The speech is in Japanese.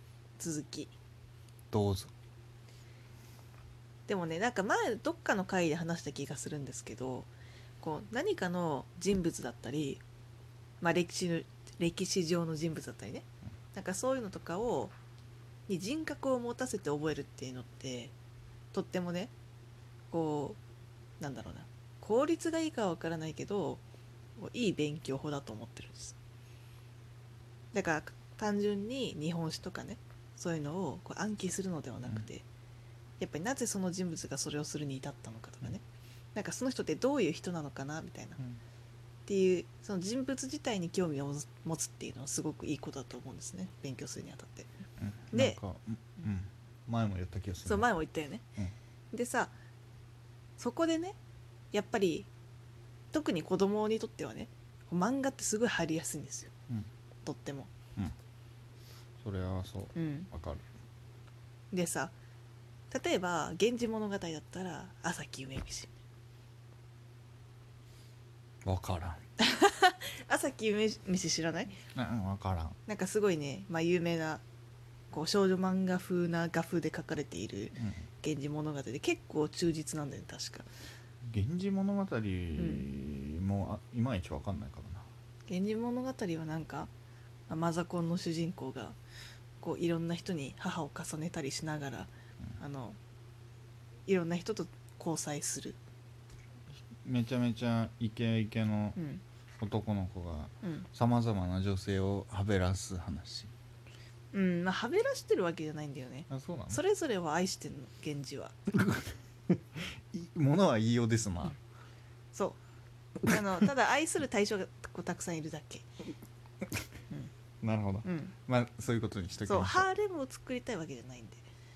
続きどうぞでもねなんか前どっかの回で話した気がするんですけどこう何かの人物だったり、まあ、歴史の歴史上の人物だったりねなんかそういうのとかをに人格を持たせて覚えるっていうのってとってもねこうなんだろうな効率がいいかは分からないけどこういい勉強法だと思ってるんですだから単純に日本史とかねそういうのをこう暗記するのではなくて、やっぱりなぜその人物がそれをするに至ったのかとかね、なんかその人ってどういう人なのかなみたいなっていうその人物自体に興味を持つっていうのはすごくいいことだと思うんですね勉強するにあたってうんでなんかうんうん前も言った気がするそう前も言ったよね、でさそこでねやっぱり特に子供にとってはね漫画ってすごい入りやすいんですようんとっても、それはそううん、わかるでさ例えば「源氏物語」だったら「朝木梅吉」わからん朝木梅吉知らないうんわからんなんかすごいね、まあ、有名なこう少女漫画風な画風で書かれているうん「源氏物語」で結構忠実なんだよね確か「源氏物語」もあいまいちわかんないからな「源氏物語」はなんかまあマザコンの主人公がこういろんな人に母を重ねたりしながらあのいろんな人と交際する、めちゃめちゃイケイケのうん男の子がうんさまざまな女性をはべらす話うんまあ、はべらしてるわけじゃないんだよねあそうなのそれぞれを愛してんの源氏はいものは言いようですなそうあのただ愛する対象がこうたくさんいるだけ、なるほどうん、まあそういうことにしときそうましょハーレムを作りたいわけじゃないんで、